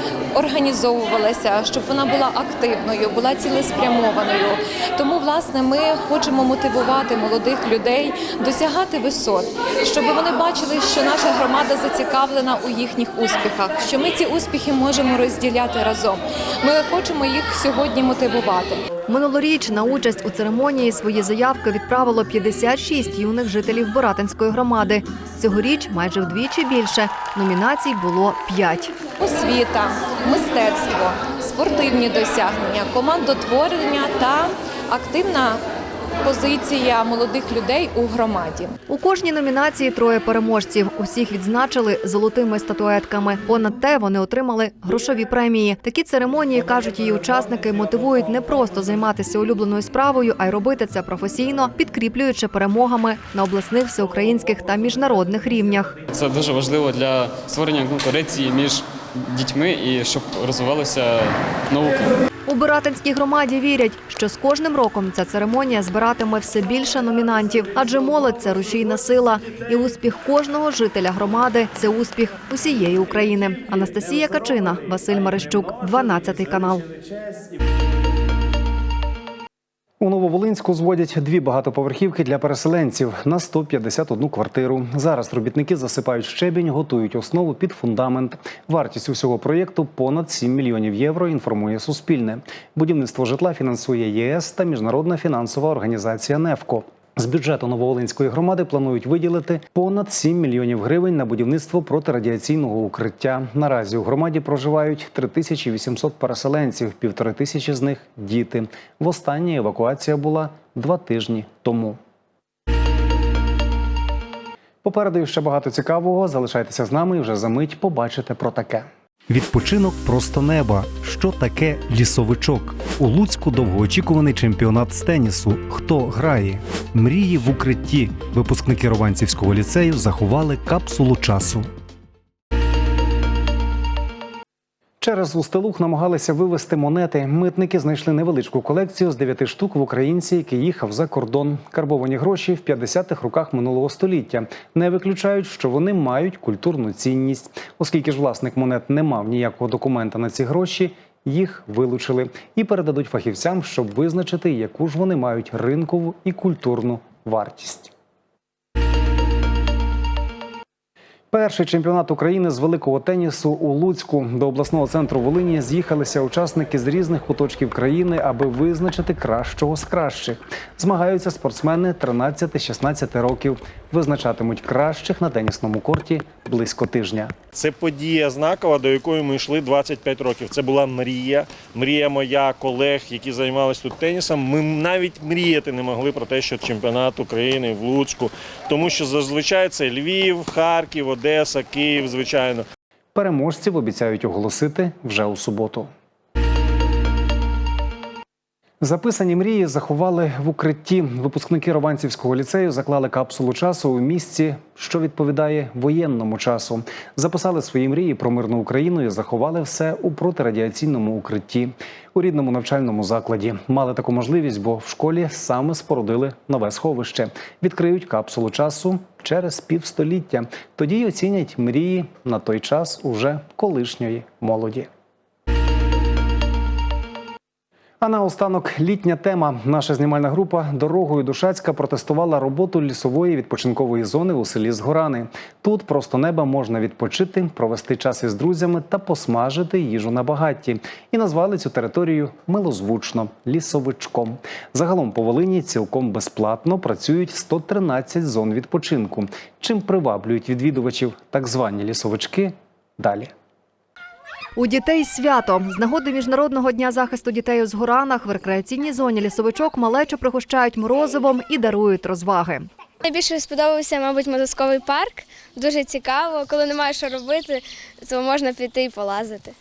організовувалася, щоб вона була активною, була цілеспрямованою. Тому, власне, ми хочемо мотивувати молодих людей досягати висот, щоб вони бачили, що наша громада зацікавлена у їхніх успіхах, що ми ці успіхи можемо розділяти разом. Ми хочемо їх сьогодні мотивувати. Минулоріч на участь у церемонії свої заявки відправило 56 юних жителів Боратинської громади. Цьогоріч майже вдвічі більше. Номінацій було 5. Освіта, мистецтво, спортивні досягнення, командотворення та активна позиція молодих людей у громаді. У кожній номінації троє переможців. Усіх відзначили золотими статуетками. Понад те вони отримали грошові премії. Такі церемонії кажуть її учасники, мотивують не просто займатися улюбленою справою, а й робити це професійно, підкріплюючи перемогами на обласних, всеукраїнських та міжнародних рівнях. Це дуже важливо для створення конкуренції між дітьми і щоб розвивалася наука. У Биратинській громаді вірять, що з кожним роком ця церемонія збиратиме все більше номінантів, адже молодь це рушійна сила, і успіх кожного жителя громади це успіх усієї України. Анастасія Качина, Василь Марищук, 12 канал. У Нововолинську зводять дві багатоповерхівки для переселенців на 151 квартиру. Зараз робітники засипають щебінь, готують основу під фундамент. Вартість усього проєкту понад 7 мільйонів євро. Інформує Суспільне. Будівництво житла фінансує ЄС та міжнародна фінансова організація НЕФКО. З бюджету Нововолинської громади планують виділити понад 7 мільйонів гривень на будівництво протирадіаційного укриття. Наразі у громаді проживають 3800 переселенців, півтори тисячі з них діти. Востаннє евакуація була два тижні тому. Попереду ще багато цікавого. Залишайтеся з нами і вже за мить побачите про таке. Відпочинок просто неба. Що таке лісовичок? У Луцьку довгоочікуваний чемпіонат з тенісу. Хто грає? Мрії в укритті. Випускники Рованцівського ліцею заховали капсулу часу. Через Устилух намагалися вивезти монети. Митники знайшли невеличку колекцію з дев'яти штук в українці, який їхав за кордон. Карбовані гроші в 50-х роках минулого століття. Не виключають, що вони мають культурну цінність. Оскільки ж власник монет не мав ніякого документа на ці гроші, їх вилучили і передадуть фахівцям, щоб визначити, яку ж вони мають ринкову і культурну вартість. Перший чемпіонат України з великого тенісу у Луцьку до обласного центру Волині з'їхалися учасники з різних куточків країни, аби визначити кращого з кращих. Змагаються спортсмени 13-16 років. Визначатимуть кращих на тенісному корті близько тижня. Це подія знакова, до якої ми йшли 25 років. Це була мрія. Мрія моя колег, які займалися тут тенісом. Ми навіть мріяти не могли про те, що чемпіонат України в Луцьку, тому що зазвичай це Львів, Харків, Одеса, Київ, звичайно. Переможців обіцяють оголосити вже у суботу. Записані мрії заховали в укритті. Випускники Рованцівського ліцею заклали капсулу часу у місці, що відповідає воєнному часу. Записали свої мрії про мирну Україну і заховали все у протирадіаційному укритті у рідному навчальному закладі. Мали таку можливість, бо в школі саме спорудили нове сховище. Відкриють капсулу часу через півстоліття. Тоді й оцінять мрії на той час уже колишньої молоді. А наостанок літня тема. Наша знімальна група дорогою до Шацька протестувала роботу лісової відпочинкової зони у селі Згорани. Тут просто неба можна відпочити, провести час із друзями та посмажити їжу на багатті. І назвали цю територію милозвучно лісовичком. Загалом по Волині цілком безплатно працюють 113 зон відпочинку. Чим приваблюють відвідувачів так звані лісовички? Далі. У дітей свято з нагоди міжнародного дня захисту дітей у згоранах в рекреаційній зоні лісовичок малечу пригощають морозивом і дарують розваги. Найбільше сподобався, мабуть, мотузковий парк. Дуже цікаво. Коли немає що робити, то можна піти і полазити.